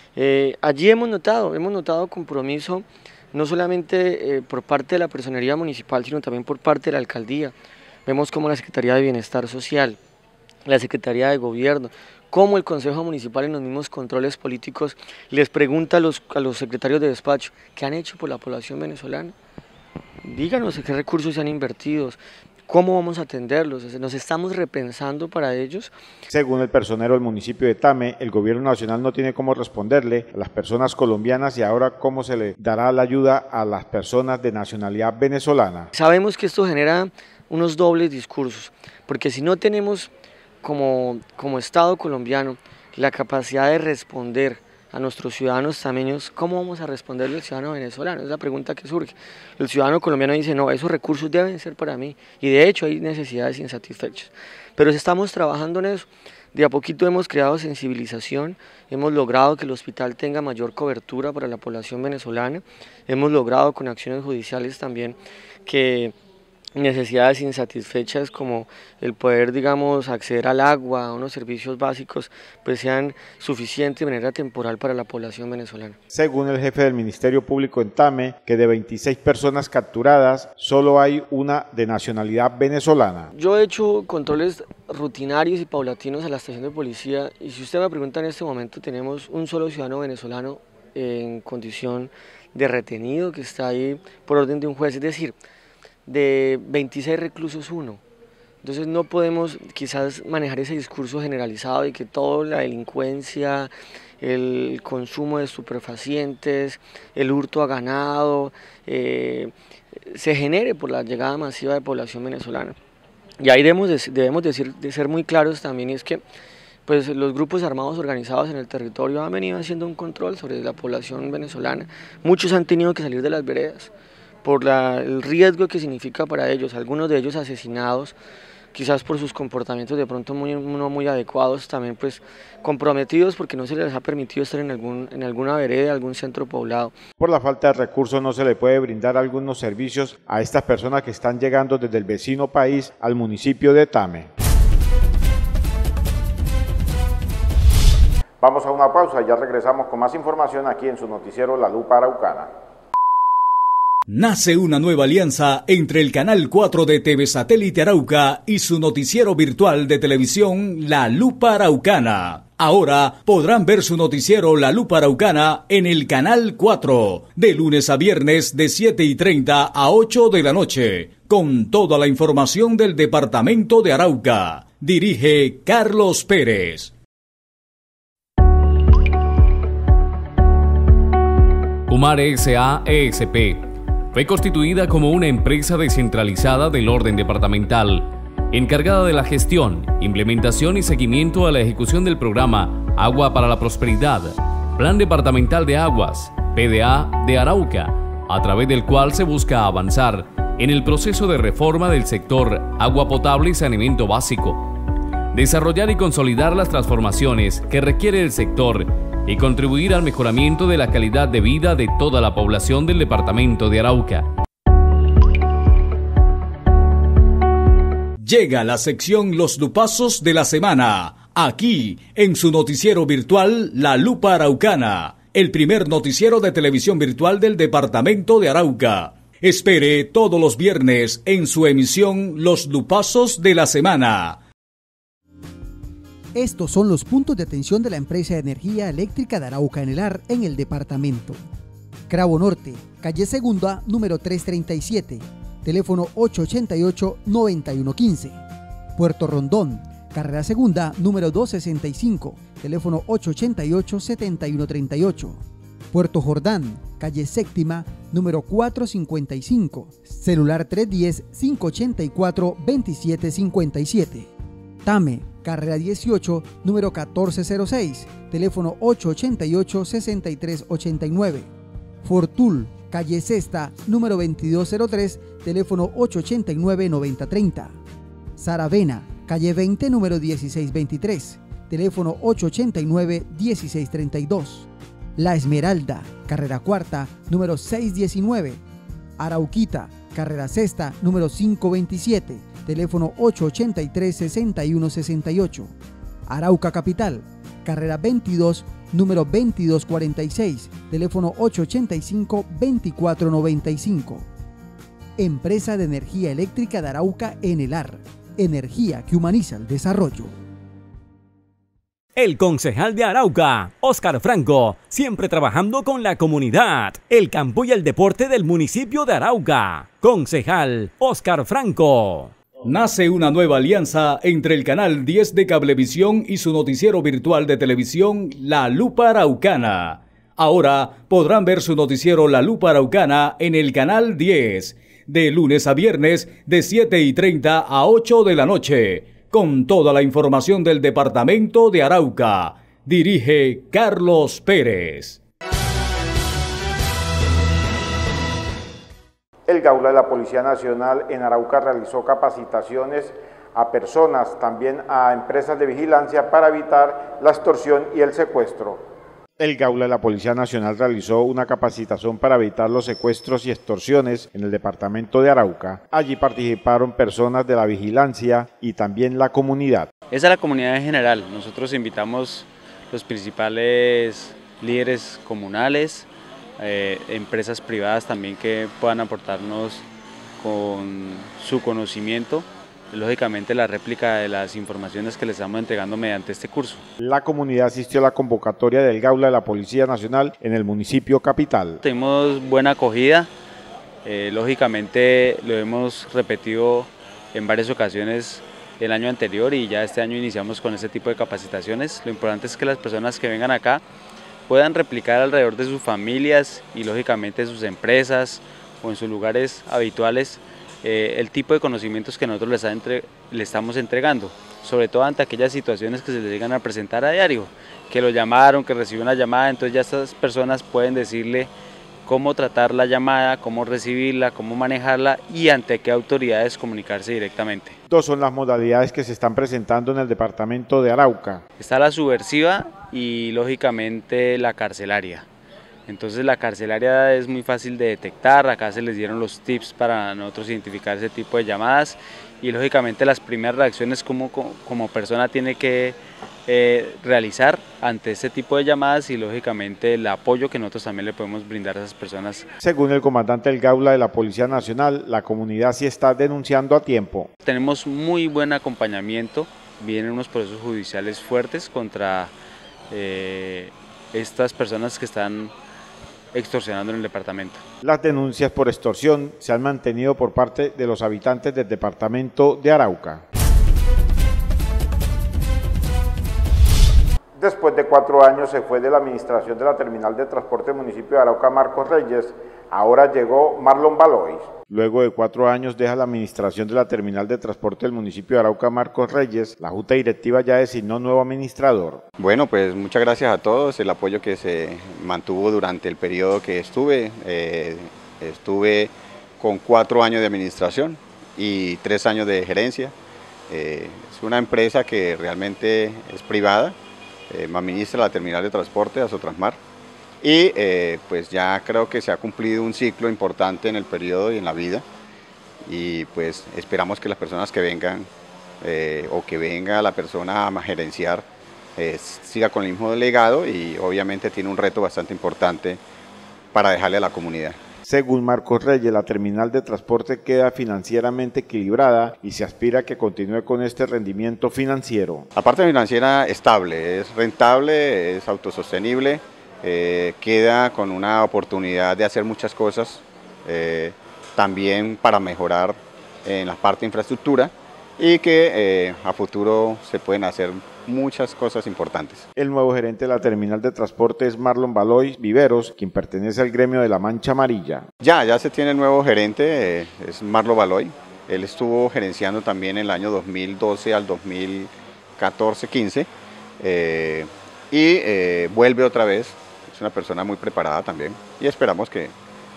Eh, allí hemos notado, hemos notado compromiso no solamente eh, por parte de la personería municipal, sino también por parte de la alcaldía. Vemos como la Secretaría de Bienestar Social, la Secretaría de Gobierno, como el Consejo Municipal en los mismos controles políticos les pregunta a los, a los secretarios de despacho, ¿qué han hecho por la población venezolana? Díganos qué recursos se han invertido, cómo vamos a atenderlos, nos estamos repensando para ellos. Según el personero del municipio de Tame, el gobierno nacional no tiene cómo responderle a las personas colombianas y ahora cómo se le dará la ayuda a las personas de nacionalidad venezolana. Sabemos que esto genera unos dobles discursos, porque si no tenemos como, como Estado colombiano la capacidad de responder a nuestros ciudadanos tameños, ¿cómo vamos a responderle al ciudadano venezolano? Es la pregunta que surge. El ciudadano colombiano dice, no, esos recursos deben ser para mí. Y de hecho hay necesidades insatisfechas. Pero estamos trabajando en eso, de a poquito hemos creado sensibilización, hemos logrado que el hospital tenga mayor cobertura para la población venezolana, hemos logrado con acciones judiciales también que necesidades insatisfechas como el poder, digamos, acceder al agua, a unos servicios básicos, pues sean suficientes de manera temporal para la población venezolana. Según el jefe del Ministerio Público en Tame, que de 26 personas capturadas, solo hay una de nacionalidad venezolana. Yo he hecho controles rutinarios y paulatinos a la estación de policía y si usted me pregunta en este momento, tenemos un solo ciudadano venezolano en condición de retenido que está ahí por orden de un juez, es decir, de 26 reclusos uno. Entonces no podemos quizás manejar ese discurso generalizado de que toda la delincuencia, el consumo de estupefacientes, el hurto a ganado, eh, se genere por la llegada masiva de población venezolana. Y ahí debemos, de, debemos decir, de ser muy claros también, es que pues los grupos armados organizados en el territorio han venido haciendo un control sobre la población venezolana. Muchos han tenido que salir de las veredas por el riesgo que significa para ellos, algunos de ellos asesinados, quizás por sus comportamientos de pronto no muy adecuados, también pues comprometidos porque no se les ha permitido estar en, algún, en alguna vereda, algún centro poblado. Por la falta de recursos no se le puede brindar algunos servicios a estas personas que están llegando desde el vecino país al municipio de Tame. Vamos a una pausa ya regresamos con más información aquí en su noticiero La Lupa Araucana. Nace una nueva alianza entre el Canal 4 de TV Satélite Arauca y su noticiero virtual de televisión La Lupa Araucana. Ahora podrán ver su noticiero La Lupa Araucana en el Canal 4, de lunes a viernes de 7 y 30 a 8 de la noche, con toda la información del departamento de Arauca. Dirige Carlos Pérez. Umar S.A.E.S.P. fue constituida como una empresa descentralizada del orden departamental, encargada de la gestión, implementación y seguimiento a la ejecución del programa Agua para la Prosperidad, Plan Departamental de Aguas, PDA de Arauca, a través del cual se busca avanzar en el proceso de reforma del sector agua potable y saneamiento básico, desarrollar y consolidar las transformaciones que requiere el sector y contribuir al mejoramiento de la calidad de vida de toda la población del departamento de Arauca. Llega la sección Los Lupazos de la Semana, aquí en su noticiero virtual La Lupa Araucana, el primer noticiero de televisión virtual del departamento de Arauca. Espere todos los viernes en su emisión Los Lupazos de la Semana estos son los puntos de atención de la empresa de energía eléctrica de Arauca en el AR en el departamento. Cravo Norte, calle Segunda, número 337, teléfono 888-9115. Puerto Rondón, carrera Segunda, número 265, teléfono 888-7138. Puerto Jordán, calle Séptima, número 455, celular 310-584-2757. Tame, carrera 18, número 1406, teléfono 888-6389. Fortul, calle Sexta, número 2203, teléfono 889-9030. Saravena, calle 20, número 1623, teléfono 889-1632. La Esmeralda, carrera cuarta, número 619. Arauquita, carrera sexta, número 527 teléfono 883-6168. Arauca Capital, carrera 22, número 2246, teléfono 885-2495. Empresa de Energía Eléctrica de Arauca en el AR, energía que humaniza el desarrollo. El concejal de Arauca, Óscar Franco, siempre trabajando con la comunidad, el campo y el deporte del municipio de Arauca. Concejal Óscar Franco. Nace una nueva alianza entre el canal 10 de Cablevisión y su noticiero virtual de televisión La Lupa Araucana. Ahora podrán ver su noticiero La Lupa Araucana en el canal 10, de lunes a viernes de 7 y 30 a 8 de la noche, con toda la información del departamento de Arauca. Dirige Carlos Pérez. El Gaula de la Policía Nacional en Arauca realizó capacitaciones a personas, también a empresas de vigilancia para evitar la extorsión y el secuestro. El Gaula de la Policía Nacional realizó una capacitación para evitar los secuestros y extorsiones en el departamento de Arauca. Allí participaron personas de la vigilancia y también la comunidad. Esa es la comunidad en general. Nosotros invitamos los principales líderes comunales, eh, empresas privadas también que puedan aportarnos con su conocimiento, lógicamente la réplica de las informaciones que les estamos entregando mediante este curso. La comunidad asistió a la convocatoria del Gaula de la Policía Nacional en el municipio capital. Tenemos buena acogida, eh, lógicamente lo hemos repetido en varias ocasiones el año anterior y ya este año iniciamos con este tipo de capacitaciones. Lo importante es que las personas que vengan acá puedan replicar alrededor de sus familias y lógicamente sus empresas o en sus lugares habituales eh, el tipo de conocimientos que nosotros les le estamos entregando, sobre todo ante aquellas situaciones que se les llegan a presentar a diario, que lo llamaron, que recibió una llamada, entonces ya estas personas pueden decirle cómo tratar la llamada, cómo recibirla, cómo manejarla y ante qué autoridades comunicarse directamente. Dos son las modalidades que se están presentando en el departamento de Arauca. Está la subversiva y lógicamente la carcelaria. Entonces la carcelaria es muy fácil de detectar, acá se les dieron los tips para nosotros identificar ese tipo de llamadas y lógicamente las primeras reacciones como, como persona tiene que eh, realizar ante este tipo de llamadas y lógicamente el apoyo que nosotros también le podemos brindar a esas personas. Según el comandante del Gaula de la Policía Nacional, la comunidad sí está denunciando a tiempo. Tenemos muy buen acompañamiento, vienen unos procesos judiciales fuertes contra eh, estas personas que están extorsionando en el departamento. Las denuncias por extorsión se han mantenido por parte de los habitantes del departamento de Arauca. Después de cuatro años se fue de la administración de la terminal de transporte del municipio de Arauca Marcos Reyes, ahora llegó Marlon Balois. Luego de cuatro años deja la administración de la terminal de transporte del municipio de Arauca Marcos Reyes, la Junta Directiva ya designó nuevo administrador. Bueno, pues muchas gracias a todos, el apoyo que se mantuvo durante el periodo que estuve. Eh, estuve con cuatro años de administración y tres años de gerencia. Eh, es una empresa que realmente es privada, administra la terminal de transporte a Sotransmar y eh, pues ya creo que se ha cumplido un ciclo importante en el periodo y en la vida y pues esperamos que las personas que vengan eh, o que venga la persona a gerenciar eh, siga con el mismo legado y obviamente tiene un reto bastante importante para dejarle a la comunidad. Según Marcos Reyes, la terminal de transporte queda financieramente equilibrada y se aspira a que continúe con este rendimiento financiero. La parte financiera estable, es rentable, es autosostenible, eh, queda con una oportunidad de hacer muchas cosas, eh, también para mejorar en la parte de infraestructura y que eh, a futuro se pueden hacer muchas cosas importantes. El nuevo gerente de la terminal de transporte es Marlon Baloy Viveros, quien pertenece al gremio de la Mancha Amarilla. Ya, ya se tiene el nuevo gerente, es Marlon Baloy. Él estuvo gerenciando también en el año 2012 al 2014-15 y vuelve otra vez es una persona muy preparada también y esperamos que,